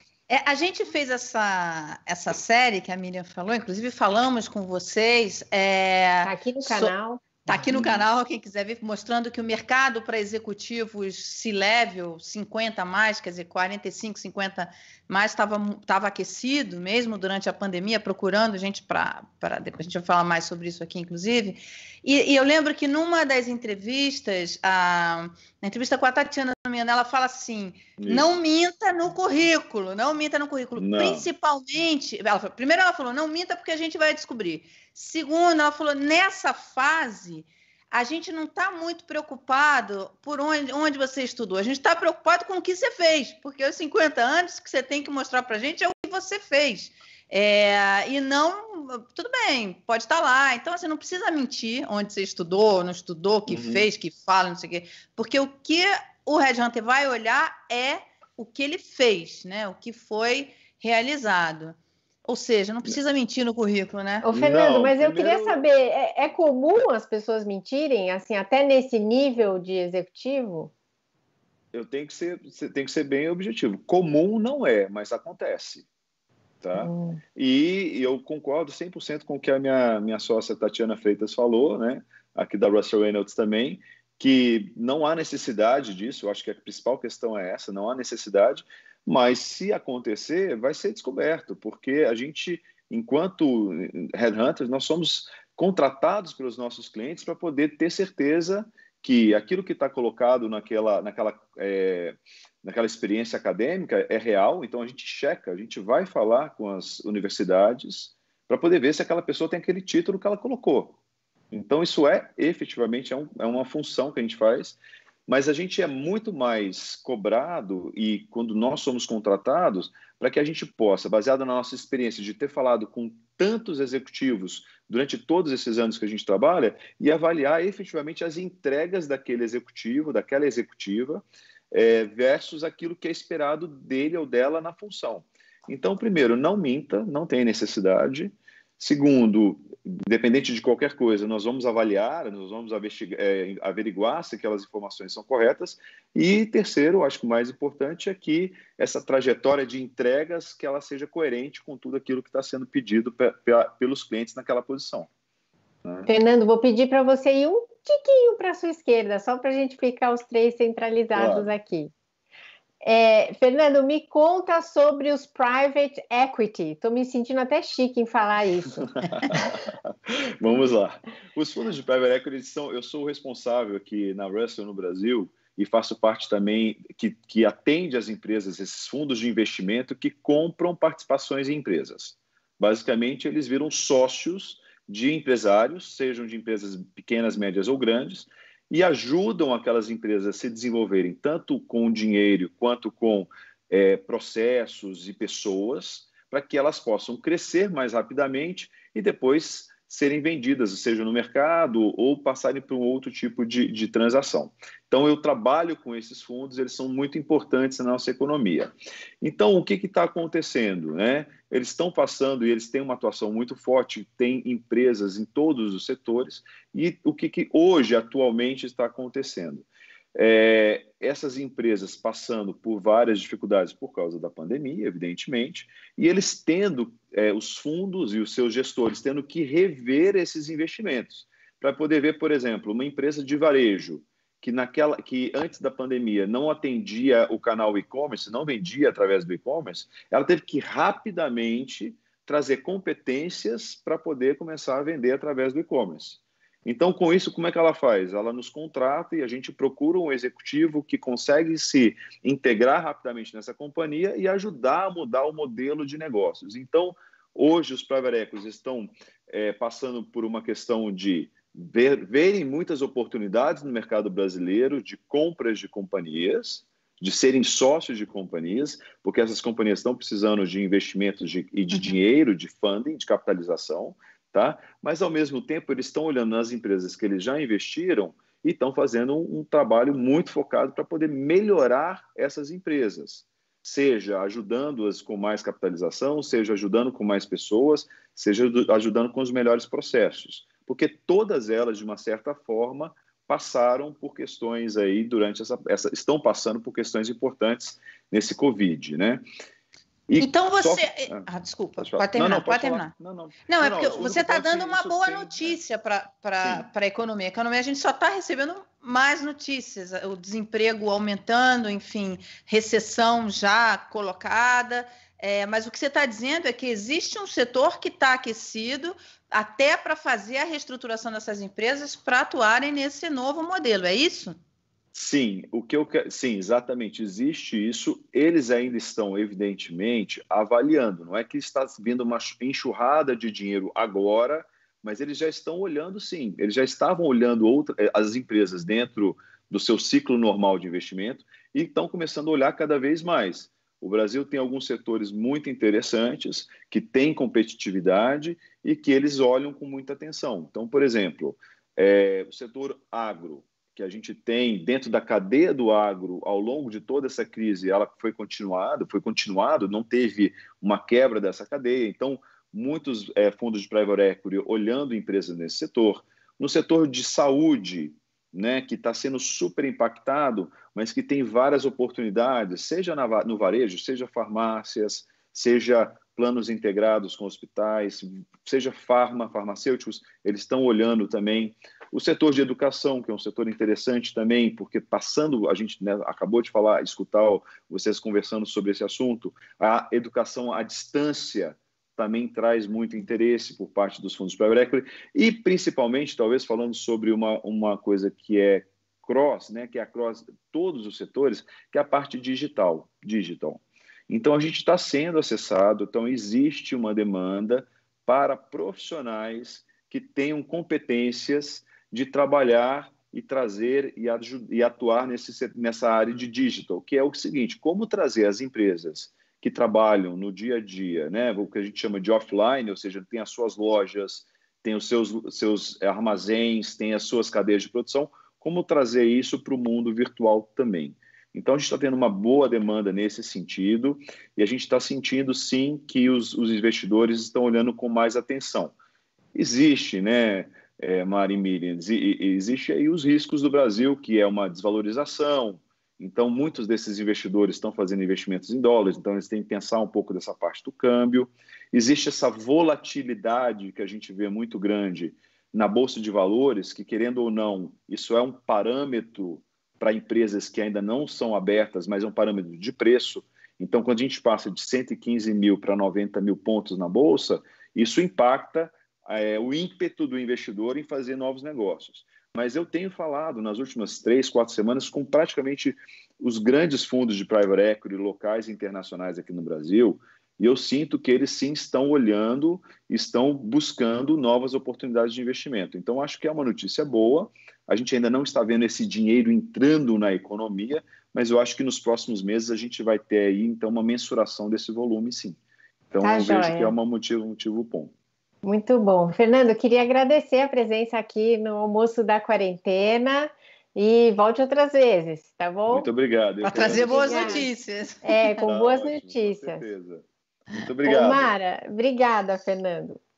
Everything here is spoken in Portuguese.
É, a gente fez essa, essa série que a Miriam falou, inclusive falamos com vocês. É, tá aqui no canal. Está aqui no uhum. canal, quem quiser ver, mostrando que o mercado para executivos C-level, 50 mais, quer dizer, 45, 50 mais, estava aquecido mesmo durante a pandemia, procurando gente para. Depois a gente vai falar mais sobre isso aqui, inclusive. E, e eu lembro que numa das entrevistas, a, na entrevista com a Tatiana, ela fala assim: isso. não minta no currículo, não minta no currículo. Não. Principalmente. Ela, primeiro, ela falou: não minta porque a gente vai descobrir. Segundo, ela falou: nessa fase, a gente não está muito preocupado por onde, onde você estudou, a gente está preocupado com o que você fez, porque os 50 anos que você tem que mostrar para a gente é o que você fez. É, e não, tudo bem, pode estar tá lá. Então, você assim, não precisa mentir onde você estudou, não estudou, que uhum. fez, que fala, não sei o quê. Porque o que o Red Hunter vai olhar é o que ele fez, né? O que foi realizado. Ou seja, não precisa mentir no currículo, né? Ô, Fernando, não, mas eu queria saber, é, é, comum as pessoas mentirem, assim, até nesse nível de executivo? Eu tenho que ser, tem que ser bem objetivo. Comum não é, mas acontece. Tá? Hum. E, e eu concordo 100% com o que a minha, minha sócia Tatiana Freitas falou, né? aqui da Russell Reynolds também, que não há necessidade disso, eu acho que a principal questão é essa, não há necessidade, mas se acontecer, vai ser descoberto, porque a gente, enquanto headhunters, nós somos contratados pelos nossos clientes para poder ter certeza que aquilo que está colocado naquela, naquela, é, naquela experiência acadêmica é real, então a gente checa, a gente vai falar com as universidades para poder ver se aquela pessoa tem aquele título que ela colocou. Então, isso é efetivamente é, um, é uma função que a gente faz mas a gente é muito mais cobrado e quando nós somos contratados para que a gente possa, baseado na nossa experiência de ter falado com tantos executivos durante todos esses anos que a gente trabalha e avaliar efetivamente as entregas daquele executivo, daquela executiva, é, versus aquilo que é esperado dele ou dela na função. Então, primeiro, não minta, não tem necessidade. Segundo, independente de qualquer coisa, nós vamos avaliar, nós vamos é, averiguar se aquelas informações são corretas. E terceiro, acho que o mais importante é que essa trajetória de entregas que ela seja coerente com tudo aquilo que está sendo pedido pelos clientes naquela posição. Né? Fernando, vou pedir para você ir um tiquinho para a sua esquerda, só para a gente ficar os três centralizados claro. aqui. É, Fernando, me conta sobre os private equity. Estou me sentindo até chique em falar isso. Vamos lá. Os fundos de private equity são. Eu sou o responsável aqui na Russell no Brasil e faço parte também que, que atende as empresas, esses fundos de investimento que compram participações em empresas. Basicamente, eles viram sócios de empresários, sejam de empresas pequenas, médias ou grandes, e ajudam aquelas empresas a se desenvolverem tanto com dinheiro quanto com é, processos e pessoas, para que elas possam crescer mais rapidamente e depois serem vendidas, seja no mercado ou passarem para um outro tipo de, de transação. Então, eu trabalho com esses fundos, eles são muito importantes na nossa economia. Então, o que está acontecendo? Né? Eles estão passando e eles têm uma atuação muito forte, tem empresas em todos os setores, e o que, que hoje, atualmente, está acontecendo? É, essas empresas passando por várias dificuldades por causa da pandemia, evidentemente, e eles tendo, é, os fundos e os seus gestores tendo que rever esses investimentos, para poder ver, por exemplo, uma empresa de varejo que naquela que antes da pandemia não atendia o canal e-commerce, não vendia através do e-commerce, ela teve que rapidamente trazer competências para poder começar a vender através do e-commerce. Então, com isso, como é que ela faz? Ela nos contrata e a gente procura um executivo que consegue se integrar rapidamente nessa companhia e ajudar a mudar o modelo de negócios. Então, hoje os private estão é, passando por uma questão de ver, verem muitas oportunidades no mercado brasileiro de compras de companhias, de serem sócios de companhias, porque essas companhias estão precisando de investimentos de, e de uhum. dinheiro, de funding, de capitalização tá? Mas ao mesmo tempo eles estão olhando nas empresas que eles já investiram e estão fazendo um, um trabalho muito focado para poder melhorar essas empresas, seja ajudando-as com mais capitalização, seja ajudando com mais pessoas, seja ajudando com os melhores processos, porque todas elas de uma certa forma passaram por questões aí durante essa, essa estão passando por questões importantes nesse Covid, né? E então você. Só... Ah, ah, desculpa, pode, terminar, não, não, pode, pode terminar. Não, não. não, é porque você está dando uma boa notícia para a economia. A economia, a gente só está recebendo mais notícias, o desemprego aumentando, enfim, recessão já colocada. É, mas o que você está dizendo é que existe um setor que está aquecido até para fazer a reestruturação dessas empresas para atuarem nesse novo modelo, é isso? Sim, o que eu sim, exatamente, existe isso. Eles ainda estão, evidentemente, avaliando. Não é que está vindo uma enxurrada de dinheiro agora, mas eles já estão olhando, sim. Eles já estavam olhando outra, eh, as empresas dentro do seu ciclo normal de investimento e estão começando a olhar cada vez mais. O Brasil tem alguns setores muito interessantes que têm competitividade e que eles olham com muita atenção. Então, por exemplo, é, o setor agro que a gente tem dentro da cadeia do agro ao longo de toda essa crise, ela foi continuada, foi continuado, não teve uma quebra dessa cadeia. Então, muitos é, fundos de private equity olhando empresas nesse setor. No setor de saúde, né, que está sendo super impactado, mas que tem várias oportunidades, seja na, no varejo, seja farmácias, seja planos integrados com hospitais, seja farma, farmacêuticos, eles estão olhando também o setor de educação, que é um setor interessante também, porque passando, a gente né, acabou de falar, escutar vocês conversando sobre esse assunto, a educação à distância também traz muito interesse por parte dos fundos private equity e principalmente, talvez falando sobre uma, uma coisa que é cross, né, que é a cross todos os setores, que é a parte digital, digital. Então a gente está sendo acessado, então existe uma demanda para profissionais que tenham competências de trabalhar e trazer e, atuar nesse, nessa área de digital, que é o seguinte: como trazer as empresas que trabalham no dia a dia, né, o que a gente chama de offline, ou seja, tem as suas lojas, tem os seus, seus armazéns, tem as suas cadeias de produção, como trazer isso para o mundo virtual também. Então, a gente está tendo uma boa demanda nesse sentido e a gente está sentindo, sim, que os, os investidores estão olhando com mais atenção. Existe, né, é, Mari Miriam, existe aí os riscos do Brasil, que é uma desvalorização. Então, muitos desses investidores estão fazendo investimentos em dólares, então eles têm que pensar um pouco dessa parte do câmbio. Existe essa volatilidade que a gente vê muito grande na bolsa de valores, que querendo ou não, isso é um parâmetro para empresas que ainda não são abertas, mas é um parâmetro de preço. Então, quando a gente passa de 115 mil para 90 mil pontos na bolsa, isso impacta é, o ímpeto do investidor em fazer novos negócios. mas eu tenho falado nas últimas três, quatro semanas com praticamente os grandes fundos de private equity locais e internacionais aqui no Brasil, e eu sinto que eles sim estão olhando, estão buscando novas oportunidades de investimento. Então, acho que é uma notícia boa. A gente ainda não está vendo esse dinheiro entrando na economia, mas eu acho que nos próximos meses a gente vai ter aí, então, uma mensuração desse volume, sim. Então, tá eu joia. vejo que é um motivo, motivo bom. Muito bom. Fernando, queria agradecer a presença aqui no almoço da quarentena e volte outras vezes, tá bom? Muito obrigado. Para trazer boas notícias. É, com tá boas ótimo, notícias. Com certeza. Muito obrigado. Ô, Mara, obrigada, Fernando.